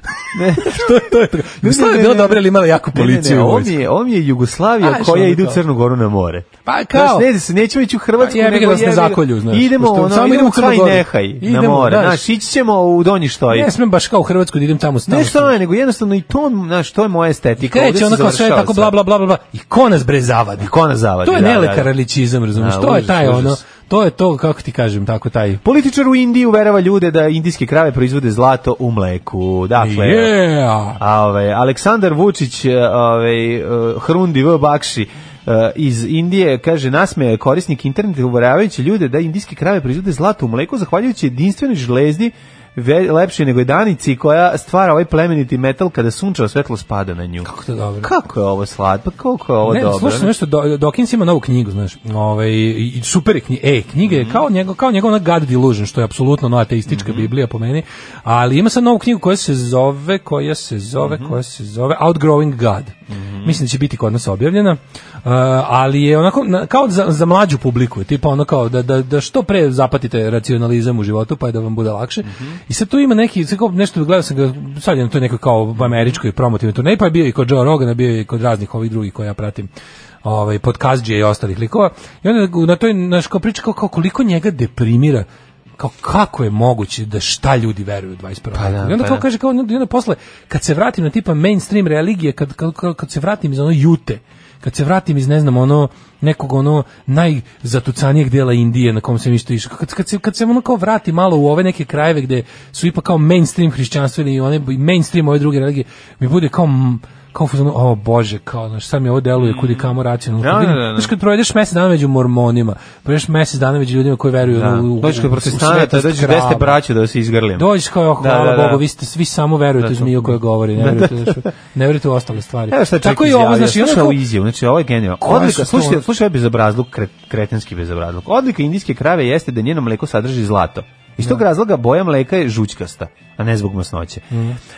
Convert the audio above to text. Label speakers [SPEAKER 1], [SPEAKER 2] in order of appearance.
[SPEAKER 1] Ne.
[SPEAKER 2] to, je- to je tako. Jugoslavija je bila dobra, ali imala jaku
[SPEAKER 1] Ne,
[SPEAKER 2] policiju.
[SPEAKER 1] ne,
[SPEAKER 2] i
[SPEAKER 1] ne, ovo mi
[SPEAKER 2] vojsku.
[SPEAKER 1] je, ovo mi je Jugoslavija
[SPEAKER 2] A, što
[SPEAKER 1] koja
[SPEAKER 2] ono
[SPEAKER 1] ide u
[SPEAKER 2] kao?
[SPEAKER 1] Crnu Goru na more.
[SPEAKER 2] Pa
[SPEAKER 1] Kao?
[SPEAKER 2] kao,
[SPEAKER 1] Znaš, ne, se nećemo ići u Hrvatsku,
[SPEAKER 2] Pa jebi ga da
[SPEAKER 1] nego
[SPEAKER 2] nas ne
[SPEAKER 1] jebi ga.
[SPEAKER 2] zakolju, znaš.
[SPEAKER 1] Idemo,
[SPEAKER 2] Pošto
[SPEAKER 1] ono,
[SPEAKER 2] samo idemo
[SPEAKER 1] idemo
[SPEAKER 2] u Crnu
[SPEAKER 1] kraj
[SPEAKER 2] Goru.
[SPEAKER 1] nehaj na
[SPEAKER 2] Idemo,
[SPEAKER 1] more.
[SPEAKER 2] znaš.
[SPEAKER 1] Znaš, ići ćemo u Donji Štoji.
[SPEAKER 2] ne smem baš kao u Hrvatsku da idem tamo s
[SPEAKER 1] Ne što je, nego jednostavno i to, znaš, to je moja estetika.
[SPEAKER 2] Kreće onda kao sve tako bla bla bla bla bla i ko nas bre zavadi.
[SPEAKER 1] I ko nas zavadi,
[SPEAKER 2] To je
[SPEAKER 1] Pa da, da, da.
[SPEAKER 2] nelekaraličizam, razumiješ,
[SPEAKER 1] Da,
[SPEAKER 2] to je
[SPEAKER 1] užas,
[SPEAKER 2] taj
[SPEAKER 1] užas.
[SPEAKER 2] ono, to je to, kako ti kažem, tako taj
[SPEAKER 1] Političar u Indiji uverava ljude da indijske krave proizvode zlato u mleku. Dakle,
[SPEAKER 2] Yeah.
[SPEAKER 1] a, ovaj, Aleksandar Vučić, eh, ovaj, eh, Hrundi V. Bakši, eh, iz Indije, kaže, nasmeja je korisnik interneta uveravajući ljude da indijske krave proizvode zlato u mleku, zahvaljujući jedinstvenoj žlezdi ve- lepše nego je danici koja stvara ovaj plemeniti metal kada sunčevo svetlo spada na nju.
[SPEAKER 2] Kako to je dobro.
[SPEAKER 1] Kako je ovo slatko, koliko je ovo
[SPEAKER 2] ne,
[SPEAKER 1] dobro.
[SPEAKER 2] slušao sam nešto, Do- Dawkins ima novu knjigu, znaš, ovaj, i i super je knjiga, e, knjiga je kao njegov, kao njegov ona God Delusion, što je apsolutno ona ateistička Biblija po meni, ali ima sad novu knjigu koja se zove, koja se zove, koja se zove Outgrowing God. Mislim da će biti kod nas objavljena, uh, ali je onako, na- kao za, za mlađu publiku, je, tipa ono kao da, da, da što pre zapatite racionalizam u životu, pa je da vam bude lakše. I sad tu ima neki, sad kao nešto gledao sam ga, sad je na to neko kao američkoj promotivnoj turneji, pa je bio i kod Joe Rogana, bio je i kod raznih ovih drugih koje ja pratim ovaj podkazđe i ostalih likova. I onda na toj naš kao priča kao, kao koliko njega deprimira kao kako je moguće da šta ljudi veruju u 21. Pa,
[SPEAKER 1] da,
[SPEAKER 2] I
[SPEAKER 1] pa
[SPEAKER 2] onda kao
[SPEAKER 1] da.
[SPEAKER 2] kaže kao i onda posle kad se vratim na tipa mainstream religije kad kad, kad, kad se vratim iz ono jute kad se vratim iz ne znam ono nekog ono najzatucanijeg dela Indije na kom sam isto išao kad, kad, se, kad se ono kao vrati malo u ove neke krajeve gde su ipak kao mainstream hrišćanstvo ili one mainstream ove druge religije mi bude kao m, kao u fazonu, o bože, kao, znaš, sad mi ovo deluje kudi kamo racionalno.
[SPEAKER 1] Mm. Da,
[SPEAKER 2] Kad vidim-
[SPEAKER 1] da, da, da.
[SPEAKER 2] Znaš, kad provedeš mesec dana među mormonima, provedeš mesec dana među ljudima koji veruju
[SPEAKER 1] Da.
[SPEAKER 2] u, u,
[SPEAKER 1] Dođeš kod
[SPEAKER 2] u- u
[SPEAKER 1] protestanata,
[SPEAKER 2] svetost
[SPEAKER 1] dođeš gde ste
[SPEAKER 2] krava.
[SPEAKER 1] braće da se izgrlim.
[SPEAKER 2] Dođeš kao, oh, hvala
[SPEAKER 1] Da, da, da.
[SPEAKER 2] Bogu, vi, ste, vi samo verujete u zmiju koja govori, ne verujete, znaš, ne verujete u ostale stvari.
[SPEAKER 1] Evo šta je
[SPEAKER 2] Tako
[SPEAKER 1] čovjek
[SPEAKER 2] i ovo, ono
[SPEAKER 1] izjavio,
[SPEAKER 2] znaš, i onda
[SPEAKER 1] slušaj
[SPEAKER 2] kao-
[SPEAKER 1] ovu izjavu, znači ovo je genijalno.
[SPEAKER 2] Koja su
[SPEAKER 1] Odlika,
[SPEAKER 2] to-
[SPEAKER 1] slušaj, slušaj ovaj bezobrazluk, kre, kretenski bezobrazluk. Odlika indijske krave jeste da njeno mleko sadrži zlato. Iz tog razloga boja mleka je žućkasta, a ne zbog masnoće.
[SPEAKER 2] Mhm.